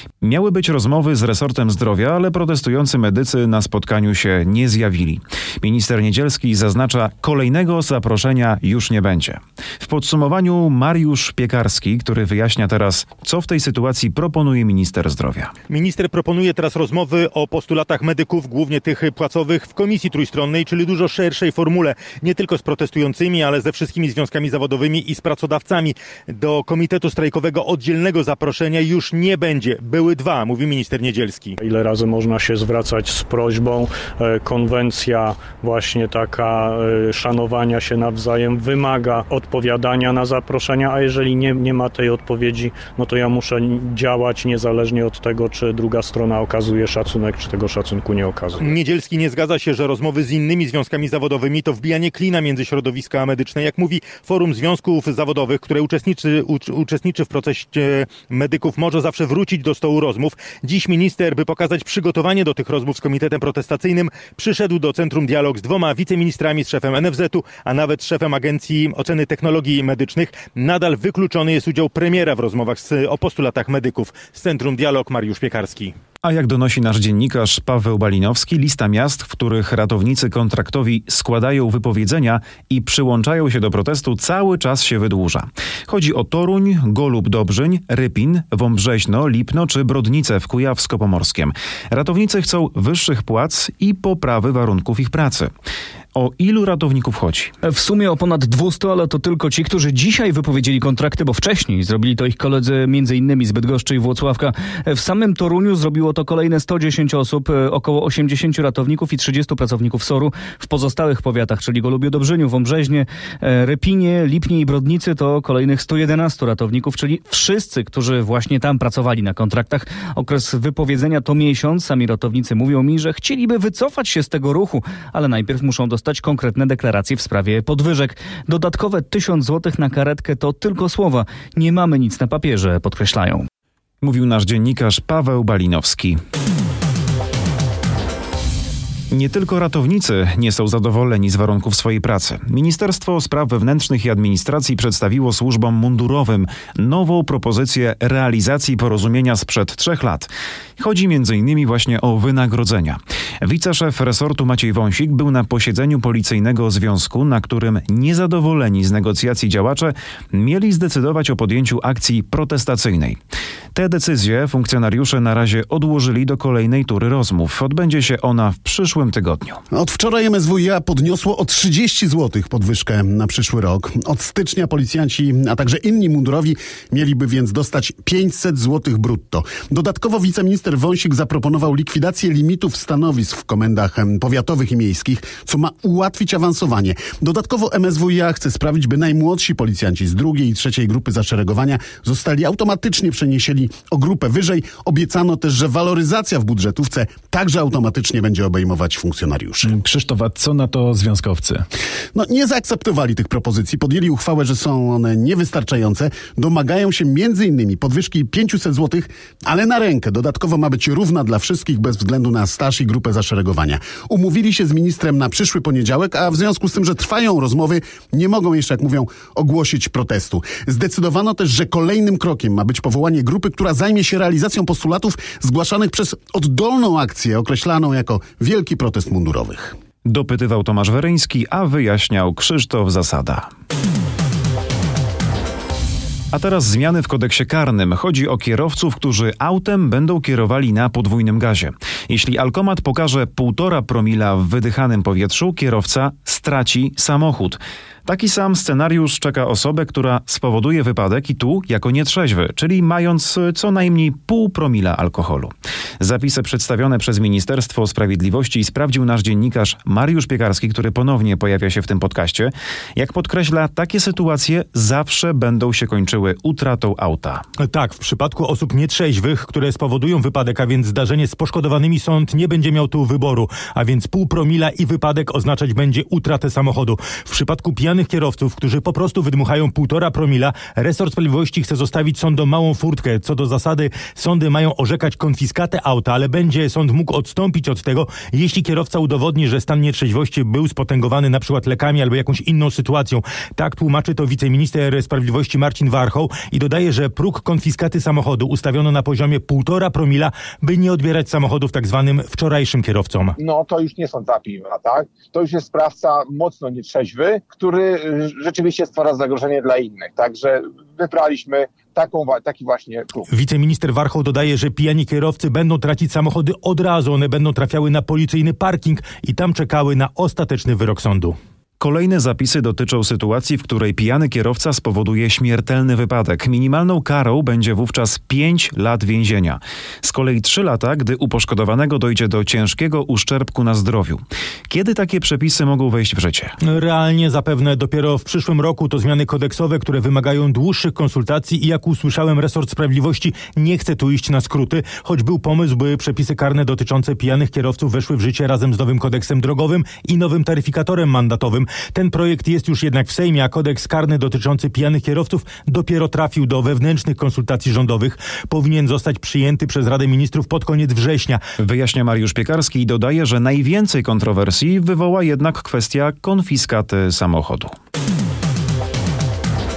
Miały być rozmowy z resortem zdrowia, ale protestujący medycy na spotkaniu się nie zjawili. Minister Niedzielski zaznacza, kolejnego zaproszenia już nie będzie. W podsumowaniu Mariusz Piekarski, który wyjaśnia teraz, co w tej sytuacji proponuje minister zdrowia. Minister proponuje teraz rozmowy o postulatach medyków, głównie tych płacowych, w komisji trójstronnej, czyli dużo szerszej formule, nie tylko z protestującymi, ale ze wszystkimi związkami zawodowymi i z pracodawcami. Do komitetu strajkowego oddzielnego zaproszenia już nie będzie. Były dwa, mówi minister Niedzielski. Ile razy można się zwracać z prośbą? E, Konwencja właśnie taka e, szanowania się nawzajem wymaga odpowiadania na zaproszenia, a jeżeli nie, nie ma tej odpowiedzi, no to ja muszę działać niezależnie od tego, czy druga strona okazuje szacunek, czy tego szacunku nie okazuje. Niedzielski nie zgadza się, że rozmowy z innymi związkami zawodowymi to wbijanie klina między środowiska medyczne. Jak mówi Forum Związków Zawodowych, które uczestniczy, ucz, uczestniczy w procesie medyków, może zawsze wrócić do stołu rozmów. Dziś minister, by pokazać przygotowanie do tych rozmów z komitetem protestacyjnym, przyszedł do Centrum Dialog z dwoma wiceministrami, z szefem NFZ-u, a nawet szefem Agencji Oceny Technologii Medycznych. Nadal wykluczony jest udział premiera w rozmowach z, o postulatach medyków. Z Centrum Dialog Mariusz Piekarski. A jak donosi nasz dziennikarz Paweł Balinowski, lista miast, w których ratownicy kontraktowi składają wypowiedzenia i przyłączają się do protestu, cały czas się wydłuża. Chodzi o Toruń, Golub Dobrzyń, Rypin, Wąbrzeźno, Lipno czy Brodnice w Kujawsko-Pomorskiem. Ratownicy chcą wyższych płac i poprawy warunków ich pracy. O ilu ratowników chodzi? W sumie o ponad 200, ale to tylko ci, którzy dzisiaj wypowiedzieli kontrakty, bo wcześniej zrobili to ich koledzy m.in. z Bydgoszczy i Włocławka. W samym Toruniu zrobiło to kolejne 110 osób, około 80 ratowników i 30 pracowników SOR-u. W pozostałych powiatach, czyli Golubiu Dobrzyniu, Wąbrzeźnie, Repinie, Lipnie i Brodnicy to kolejnych 111 ratowników, czyli wszyscy, którzy właśnie tam pracowali na kontraktach. Okres wypowiedzenia to miesiąc. Sami ratownicy mówią mi, że chcieliby wycofać się z tego ruchu, ale najpierw muszą dostać konkretne deklaracje w sprawie podwyżek. Dodatkowe 1000 zł na karetkę to tylko słowa. Nie mamy nic na papierze, podkreślają. Mówił nasz dziennikarz Paweł Balinowski. Nie tylko ratownicy nie są zadowoleni z warunków swojej pracy. Ministerstwo Spraw Wewnętrznych i Administracji przedstawiło służbom mundurowym nową propozycję realizacji porozumienia sprzed trzech lat. Chodzi m.in. właśnie o wynagrodzenia. Wiceszef resortu Maciej Wąsik był na posiedzeniu policyjnego związku, na którym niezadowoleni z negocjacji działacze mieli zdecydować o podjęciu akcji protestacyjnej. Te decyzje funkcjonariusze na razie odłożyli do kolejnej tury rozmów. Odbędzie się ona w przyszłym tygodniu. Od wczoraj MSWiA podniosło o 30 zł podwyżkę na przyszły rok. Od stycznia policjanci, a także inni mundurowi mieliby więc dostać 500 zł brutto. Dodatkowo wiceminister Wąsik zaproponował likwidację limitów stanowisk w komendach powiatowych i miejskich, co ma ułatwić awansowanie. Dodatkowo MSWiA chce sprawić, by najmłodsi policjanci z drugiej i trzeciej grupy zaszeregowania zostali automatycznie przeniesieni o grupę wyżej. Obiecano też, że waloryzacja w budżetówce także automatycznie będzie obejmować funkcjonariuszy. Krzysztof, a co na to związkowcy? No, nie zaakceptowali tych propozycji, podjęli uchwałę, że są one niewystarczające. Domagają się m.in. podwyżki 500 zł, ale na rękę. Dodatkowo ma być równa dla wszystkich bez względu na staż i grupę zaszeregowania. Umówili się z ministrem na przyszły poniedziałek, a w związku z tym, że trwają rozmowy, nie mogą jeszcze, jak mówią, ogłosić protestu. Zdecydowano też, że kolejnym krokiem ma być powołanie grupy, która zajmie się realizacją postulatów zgłaszanych przez oddolną akcję określaną jako Wielki Protest Mundurowych. Dopytywał Tomasz Weryński, a wyjaśniał Krzysztof Zasada. A teraz zmiany w kodeksie karnym. Chodzi o kierowców, którzy autem będą kierowali na podwójnym gazie. Jeśli alkomat pokaże 1,5 promila w wydychanym powietrzu, kierowca straci samochód. Taki sam scenariusz czeka osobę, która spowoduje wypadek i tu jako nietrzeźwy, czyli mając co najmniej pół promila alkoholu. Zapisy przedstawione przez Ministerstwo Sprawiedliwości sprawdził nasz dziennikarz Mariusz Piekarski, który ponownie pojawia się w tym podcaście. Jak podkreśla, takie sytuacje zawsze będą się kończyły utratą auta. Tak, w przypadku osób nietrzeźwych, które spowodują wypadek, a więc zdarzenie z poszkodowanymi, sąd nie będzie miał tu wyboru, a więc pół promila i wypadek oznaczać będzie utratę samochodu. W przypadku kierowców, którzy po prostu wydmuchają półtora promila, resort sprawiedliwości chce zostawić sądom małą furtkę. Co do zasady, sądy mają orzekać konfiskatę auta, ale będzie sąd mógł odstąpić od tego, jeśli kierowca udowodni, że stan nietrzeźwości był spotęgowany na przykład lekami albo jakąś inną sytuacją. Tak tłumaczy to wiceminister sprawiedliwości Marcin Warchoł i dodaje, że próg konfiskaty samochodu ustawiono na poziomie półtora promila, by nie odbierać samochodów tak zwanym wczorajszym kierowcom. No to już nie są dwa piwa, tak? To już jest sprawca mocno nietrzeźwy, który y, rzeczywiście stwarza zagrożenie dla innych. Także wybraliśmy taką, taki właśnie próg. Wiceminister Warchoł dodaje, że pijani kierowcy będą tracić samochody od razu. One będą trafiały na policyjny parking i tam czekały na ostateczny wyrok sądu. Kolejne zapisy dotyczą sytuacji, w której pijany kierowca spowoduje śmiertelny wypadek. Minimalną karą będzie wówczas 5 lat więzienia. Z kolei 3 lata, gdy u poszkodowanego dojdzie do ciężkiego uszczerbku na zdrowiu. Kiedy takie przepisy mogą wejść w życie? Realnie zapewne dopiero w przyszłym roku to zmiany kodeksowe, które wymagają dłuższych konsultacji i jak usłyszałem, resort sprawiedliwości nie chce tu iść na skróty, choć był pomysł, by przepisy karne dotyczące pijanych kierowców weszły w życie razem z nowym kodeksem drogowym i nowym taryfikatorem mandatowym. Ten projekt jest już jednak w Sejmie, a kodeks karny dotyczący pijanych kierowców dopiero trafił do wewnętrznych konsultacji rządowych. Powinien zostać przyjęty przez Radę Ministrów pod koniec września. Wyjaśnia Mariusz Piekarski i dodaje, że najwięcej kontrowersji wywoła jednak kwestia konfiskaty samochodu.